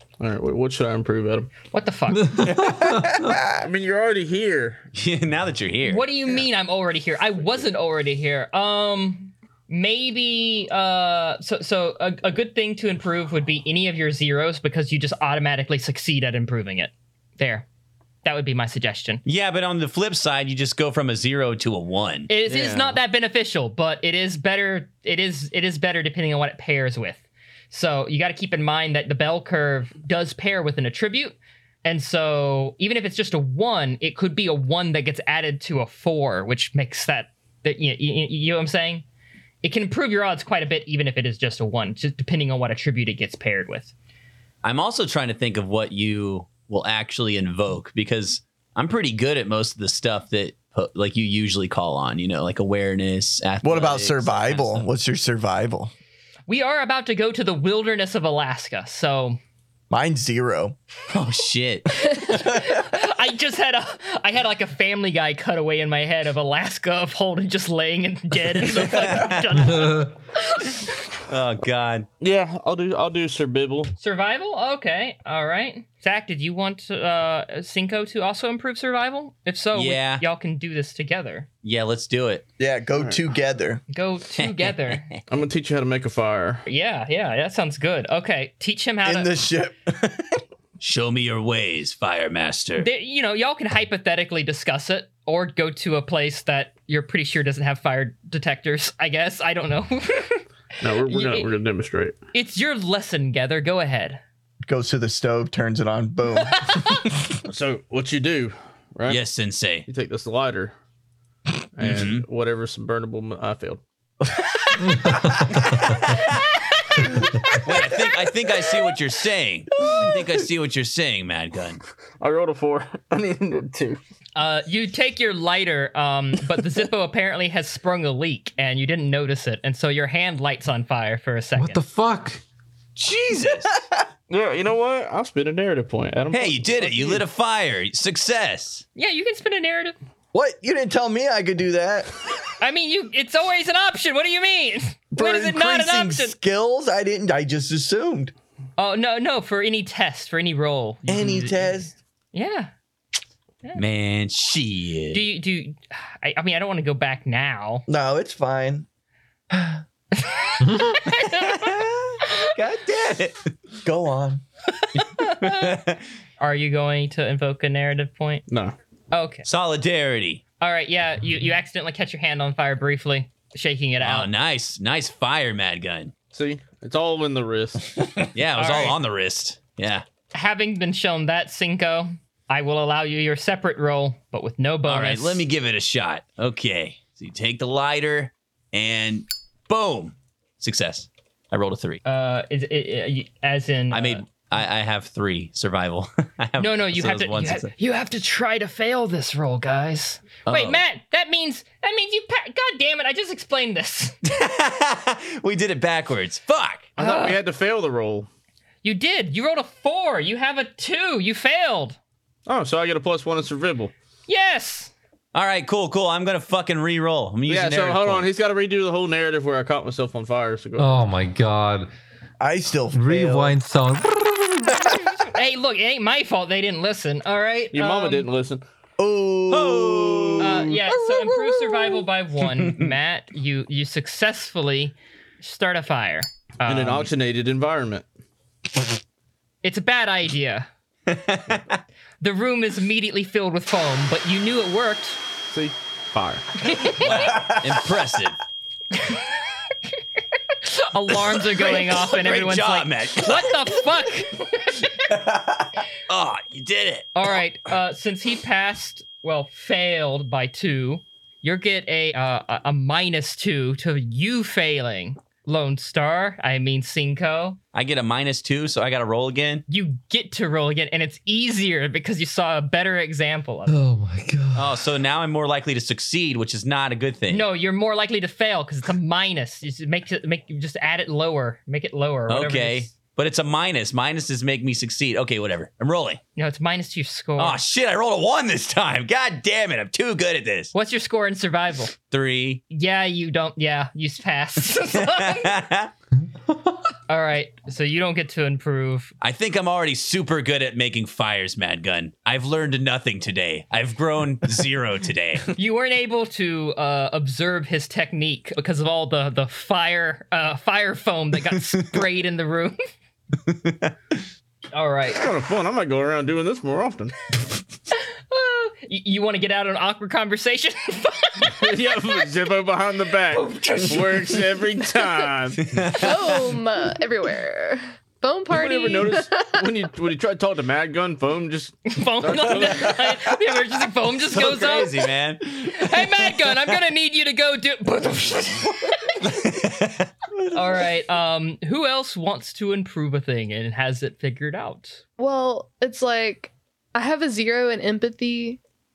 All right, wait, what should I improve, Adam? What the fuck? I mean, you're already here. now that you're here. what do you mean I'm already here? I wasn't already here. Um maybe uh so so a, a good thing to improve would be any of your zeros because you just automatically succeed at improving it. There. That would be my suggestion. Yeah, but on the flip side, you just go from a zero to a one. It is, it is Yeah. not that beneficial, but it is better it is it is better depending on what it pairs with. So you got to keep in mind that the bell curve does pair with an attribute. And so even if it's just a 1, it could be a 1 that gets added to a 4, which makes that that you, you, you know what I'm saying? It can improve your odds quite a bit even if it is just a 1, just depending on what attribute it gets paired with. I'm also trying to think of what you will actually invoke because I'm pretty good at most of the stuff that po- like you usually call on, you know, like awareness. What about athletics, that kind of survival? stuff. What's your survival? We are about to go to the wilderness of Alaska. So Mine's zero. Oh shit. I just had a, I had like a Family Guy cutaway in my head of Alaska of Holden just laying and dead in the fucking jungle. oh god. Yeah, I'll do. I'll do Sir Bibble. survival. Okay, all right. Zach, did you want uh, Cinco to also improve survival? If so, we- Yeah. y'all can do this together. Yeah, let's do it. Yeah, go together. Go together. I'm gonna teach you how to make a fire. yeah, yeah, that sounds good. Okay, teach him how In to. the ship. Show me your ways, Fire Master. They- you know, y'all can hypothetically discuss it or go to a place that you're pretty sure doesn't have fire detectors. I guess I don't know. No, we're, we're gonna Yeah. we're gonna demonstrate. it's your lesson, Gether. Go ahead. Goes to the stove, turns it on, boom. So what you do, right? Yes, Sensei. You take this lighter and Mm-hmm. whatever some burnable. ma- I failed. Wait, I think I think I see what you're saying. I think I see what you're saying, Mad Gun. I rolled a four. I needed a two. Uh, you take your lighter, um, but the Zippo apparently has sprung a leak and you didn't notice it, and so your hand lights on fire for a second. What the fuck? Jesus. Yeah, you know what? I'll spin a narrative point, Adam. Hey, you did it. You lit a fire. Success. yeah, you can spin a narrative. what? You didn't tell me I could do that. I mean, you it's always an option. What do you mean? when is it not an increasing option? skills, I didn't. I just assumed oh no, no, for any test, for any role. you can any do- test. Yeah. Man, shit. Do you do? you- I, I mean, I don't want to go back now. No, it's fine. God damn it. Go on. Are you going to invoke a narrative point? No. Okay. Solidarity. All right. Yeah. You you accidentally catch your hand on fire briefly. shaking it Oh, out. nice, nice fire, Mad Gun. See, it's all in the wrist. Yeah, it was All all, right. on the wrist. Yeah. Having been shown that, Cinco, I will allow you your separate roll, but with no bonus. All right, let me give it a shot. Okay, so you take the lighter and boom, success. I rolled a three. Uh, is, it, it- as in, I uh, made. I, I have three survival. I have, no, no, you so have that to. was You have, success. you have to try to fail this roll, guys. Wait, Oh. Matt, that means that means you. Pa- God damn it! I just explained this. we did it backwards. Fuck. I thought we had to fail the roll. you did. You rolled a four. You have a two. You failed. Oh, so I get a plus one in survival. Yes. All right, cool, cool. I'm gonna fucking re-roll. I'm using Yeah, so narrative hold on. point. He's got to redo the whole narrative where I caught myself on fire. So go. Oh my god. I still failed. Rewind song. hey, look, it ain't my fault they didn't listen. All right. Your mama Um, didn't listen. Oh, Uh, yeah. So improve survival by one, Matt. You you successfully start a fire. in an Um, oxygenated environment. It's a bad idea. the room is immediately filled with foam, but you knew it worked. See, fire. Impressive. Alarms are going off, and Great everyone's job, like, Matt. "What the fuck?" Oh, you did it. All right. Uh, since he passed, well, failed by two, you get a uh, a- a minus two to you failing. Lone Star, I mean Cinco. I get a minus two, so I got to roll again. You get to roll again, and it's easier because you saw a better example of it. Oh my god. Oh, so now I'm more likely to succeed, which is not a good thing. No, you're more likely to fail because it's a minus. You just make it make just add it lower, make it lower. whatever it Okay. is. But it's a minus. Minuses make me succeed. Okay, whatever. I'm rolling. No, it's minus to your score. Oh shit! I rolled a one this time. God damn it! I'm too good at this. What's your score in survival? Three. Yeah, you don't. Yeah, you pass. I All right, so you don't get to improve. think I'm already super good at making fires, Mad Gun. I've learned nothing today. I've grown zero today. You weren't able to uh, observe his technique because of all the the fire uh, fire foam that got sprayed in the room. all right, Kind of fun. I might go around doing this more often. Uh, you, you want to get out of an awkward conversation? yep, Zippo behind the back works every time. Boom! uh, everywhere. Bone party. Anybody ever notice when you when you try to talk to Mad Gun phone just foam on the, the emergency foam just so goes crazy, man. up. Hey, Mad Gun, I'm gonna need you to go do. All right. Um, who else wants to improve a thing and has it figured out? well, it's like I have a zero in empathy,